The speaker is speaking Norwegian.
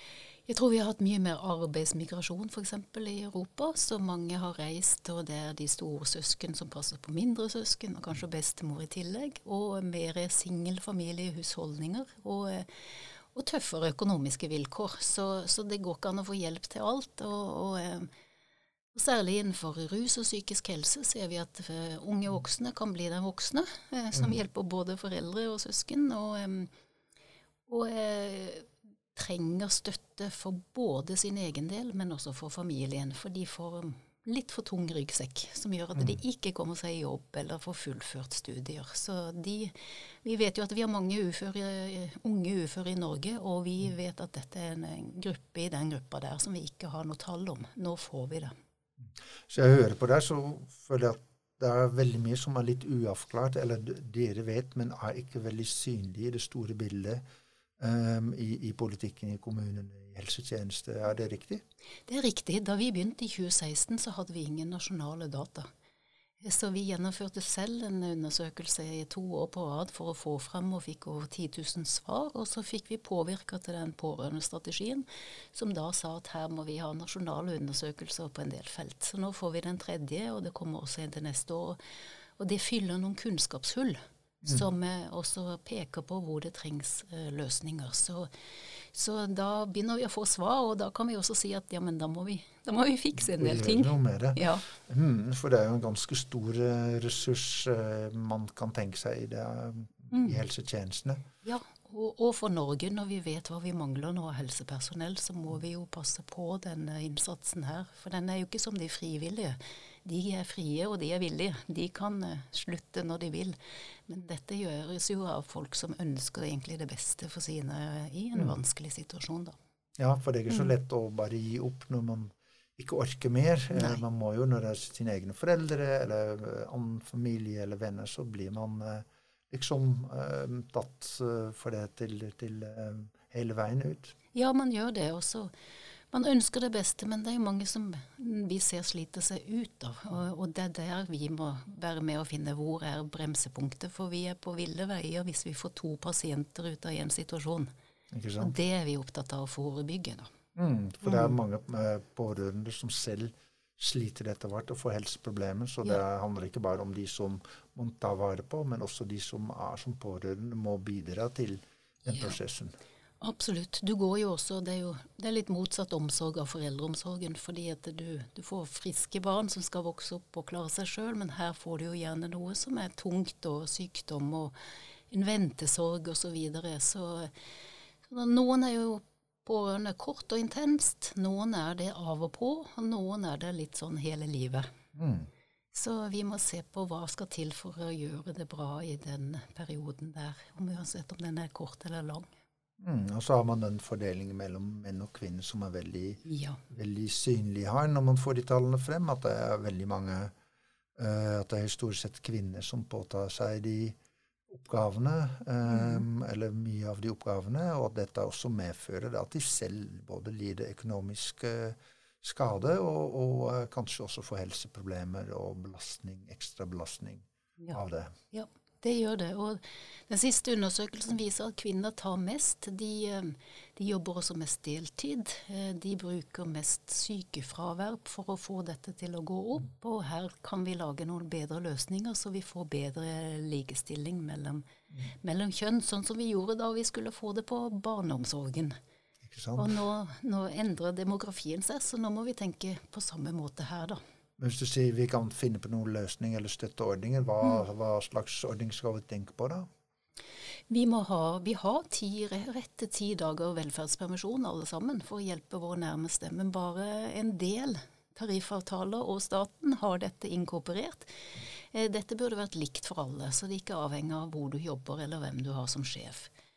Jeg tror vi har hatt mye mer arbeidsmigrasjon f.eks. i Europa. Så mange har reist, og det er de store søsken som passer på mindre søsken, og kanskje bestemor i tillegg. Og mer singelfamiliehusholdninger. Og, og tøffere økonomiske vilkår. Så, så, det går ikke an å få hjelp til alt. og, og Og Særlig innenfor rus og psykisk helse ser vi at eh, unge voksne kan bli den voksne, eh, som Mm. hjelper både foreldre og søsken. Og, og eh, trenger støtte for både sin egen del, men også for familien. For de får litt for tung ryggsekk, som gjør at de ikke kommer seg i jobb eller får fullført studier. Så de Vi vet jo at vi har mange uføre, unge uføre i Norge, og vi vet at dette er en, en gruppe i den gruppa der som vi ikke har noe tall om. Nå får vi det. Så jeg hører på deg, så føler jeg at det er veldig mye som er litt uavklart, eller dere vet, men er ikke veldig synlig i det store bildet ehm, i, i politikken i kommunene, i helsetjeneste. Er det riktig? Det er riktig. Da vi begynte i 2016, så hadde vi ingen nasjonale data. Så vi gjennomførte selv en undersøkelse i to år på rad for å få frem, og fikk over 10 000 svar. Og så fikk vi påvirka til den pårørendestrategien, som da sa at her må vi ha nasjonale undersøkelser på en del felt. Så nå får vi den tredje, og det kommer også en til neste år. Og det fyller noen kunnskapshull. Som eh, også peker på hvor det trengs eh, løsninger. Så, så da begynner vi å få svar, og da kan vi også si at ja, men da må vi, da må vi fikse en del ting. noe med det. Ja. Mm, for det er jo en ganske stor eh, ressurs man kan tenke seg i, det, Mm. i helsetjenestene. Ja, og, og for Norge, når vi vet hva vi mangler nå av helsepersonell, så må vi jo passe på denne innsatsen her. For den er jo ikke som de frivillige. De er frie, og de er villige. De kan eh, slutte når de vil. Men dette gjøres jo av folk som ønsker egentlig det beste for sine i en vanskelig situasjon, da. Ja, for det er ikke så Mm. lett å bare gi opp når man ikke orker mer. Eh, Nei. Man må jo, når det er sine egne foreldre eller eh, annen familie eller venner, så blir man liksom eh, tatt for det til, til eh, hele veien ut. Ja, man gjør det også. Man ønsker det beste, men det er jo mange som vi ser sliter seg ut av. Og, og det er der vi må være med og finne hvor er bremsepunktet. For vi er på ville veier hvis vi får to pasienter ut av én situasjon. Og det er vi opptatt av å forebygge. da. Mm, for det er mange eh, pårørende som selv sliter etter hvert og får helseproblemer. Så det handler ikke bare om de som må ta vare på, men også de som er som pårørende, må bidra til den Ja. prosessen. Absolutt. Du går jo også, det er jo det er litt motsatt omsorg av foreldreomsorgen. Fordi at du, du får friske barn som skal vokse opp og klare seg sjøl, men her får du jo gjerne noe som er tungt, og sykdom og en ventesorg osv. Så, videre. så noen er jo pårørende kort og intenst, noen er det av og på, og noen er det litt sånn hele livet. Mm. Så vi må se på hva skal til for å gjøre det bra i den perioden der, om uansett om den er kort eller lang. Mm. Og så har man den fordelingen mellom menn og kvinner som er veldig Ja. veldig synlig her når man får de tallene frem, at det er veldig mange uh, At det er stort sett kvinner som påtar seg de oppgavene, eh, eller mye av de oppgavene, og at dette også medfører at de selv både lider økonomisk uh, skade og, og uh, kanskje også får helseproblemer og belastning, ekstra belastning ja. av det. Ja, det gjør det. Og den siste undersøkelsen viser at kvinner tar mest. De, eh, de jobber også mest deltid. Eh, De bruker mest sykefravær for å få dette til å gå opp. Og her kan vi lage noen bedre løsninger, så vi får bedre likestilling mellom, mellom kjønn. Sånn som vi gjorde da vi skulle få det på barneomsorgen. Og nå, nå endrer demografien seg, så nå må vi tenke på samme måte her, da. Men Hvis du sier vi kan finne på noen løsning eller støtteordninger, hva, hva slags ordning skal vi tenke på da? Vi, må ha, vi har ti, til ti dager velferdspermisjon alle sammen for å hjelpe våre nærmeste, men bare en del tariffavtaler og staten har dette inkorporert. Eh, Dette burde vært likt for alle, så det ikke er avhengig av hvor du jobber eller hvem du har som sjef.